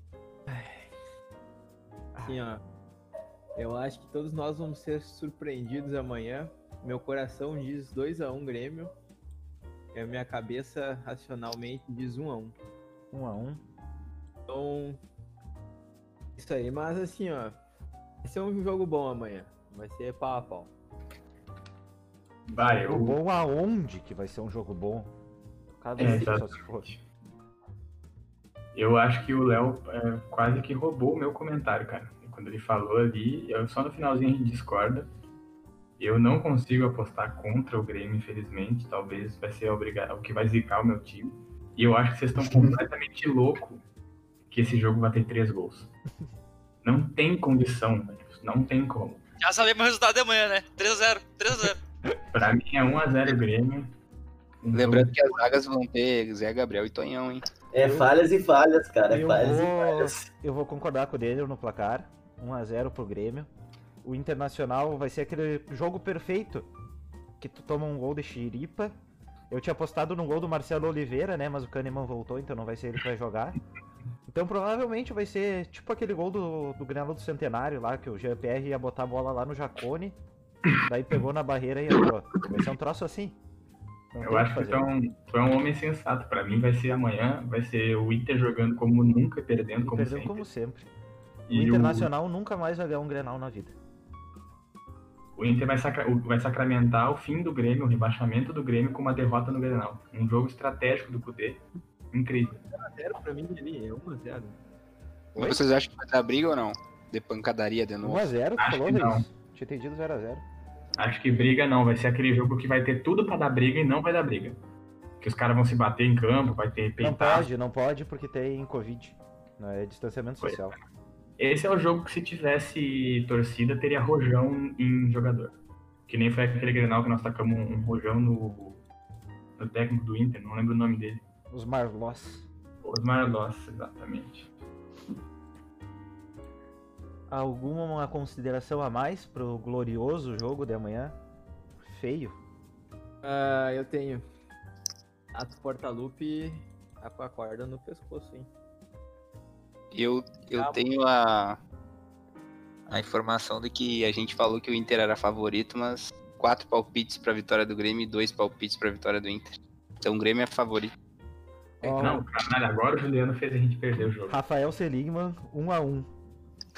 Assim, ó. Eu acho que todos nós vamos ser surpreendidos amanhã. Meu coração diz 2x1 Grêmio. E a minha cabeça, racionalmente, diz 1x1. 1x1. Então. Isso aí, mas assim, ó. Vai ser um jogo bom amanhã. Vai ser pau a pau. Vai, eu. Bom aonde que vai ser um jogo bom? Cada É, um só exato. se for. Eu acho que o Léo é, quase que roubou o meu comentário, cara. Quando ele falou ali, eu- só no finalzinho a gente discorda. Eu não consigo apostar contra o Grêmio, infelizmente. Talvez vai ser obriga- o que vai zicar o meu time. E eu acho que vocês estão completamente louco que esse jogo vai ter três gols. Não tem condição, velho. Não tem como. Já sabemos o resultado de amanhã, né? 3x0, 3x0. Pra mim é 1x0 Grêmio. Um Lembrando jogo- que as zagas vão ter Zé Gabriel e Tonhão, hein? é falhas e falhas, Tá cara. É Eu falhas e vou- falhas. Eu vou concordar com o Daniel no placar. 1x0 pro Grêmio. O Internacional vai ser aquele jogo perfeito que tu toma um gol de xiripa. Eu tinha apostado no gol do Marcelo Oliveira, né? Mas o Kahneman voltou, então não vai ser ele que vai jogar. Então provavelmente vai ser tipo aquele gol do, do Granado do Centenário lá, que o GPR ia botar a bola lá no Jacone, daí pegou na barreira e entrou. Vai ser um troço assim. Não tem o Eu acho que tu é, um, tu é um homem sensato. Pra mim vai ser amanhã, vai ser o Inter jogando como nunca, perdendo E um como perdeu sempre. como sempre. O E o, Internacional nunca mais vai ganhar um Grenal na vida. o Inter vai, sacra- o- vai sacramentar o fim do Grêmio, o rebaixamento do Grêmio com uma derrota no Grenal. Um jogo estratégico do Cudê. Incrível. 0 um pra mim ali, é 1x0. Oi? Vocês acham que vai dar briga ou não? De pancadaria de novo. 1x0, tu Acho falou, que não. Luiz? Tinha entendido 0x0. Acho que briga não, vai ser aquele jogo que vai ter tudo pra dar briga e não vai dar briga. Que os caras vão se bater em campo, vai ter Não peitado. pode, não pode porque tem Covid. né, É distanciamento Pois. social. Esse é o jogo que se tivesse torcida teria rojão em jogador. Que nem foi aquele Grenal que nós tacamos um um rojão no, no técnico do Inter, não lembro o nome dele. Os Marlós. Osmar Loss, exatamente. Alguma consideração a mais pro glorioso jogo de amanhã? Feio. Ah, eu tenho. Ato Portalupe tá com a corda no pescoço, hein? Eu, eu Tá bom. tenho a, a informação de que a gente falou que o Inter era favorito, mas quatro palpites pra vitória do Grêmio e dois palpites pra vitória do Inter. Então o Grêmio é favorito. É Ó, Não, caralho, agora o Juliano fez a gente perder o jogo. Rafael Seligman, 1x1.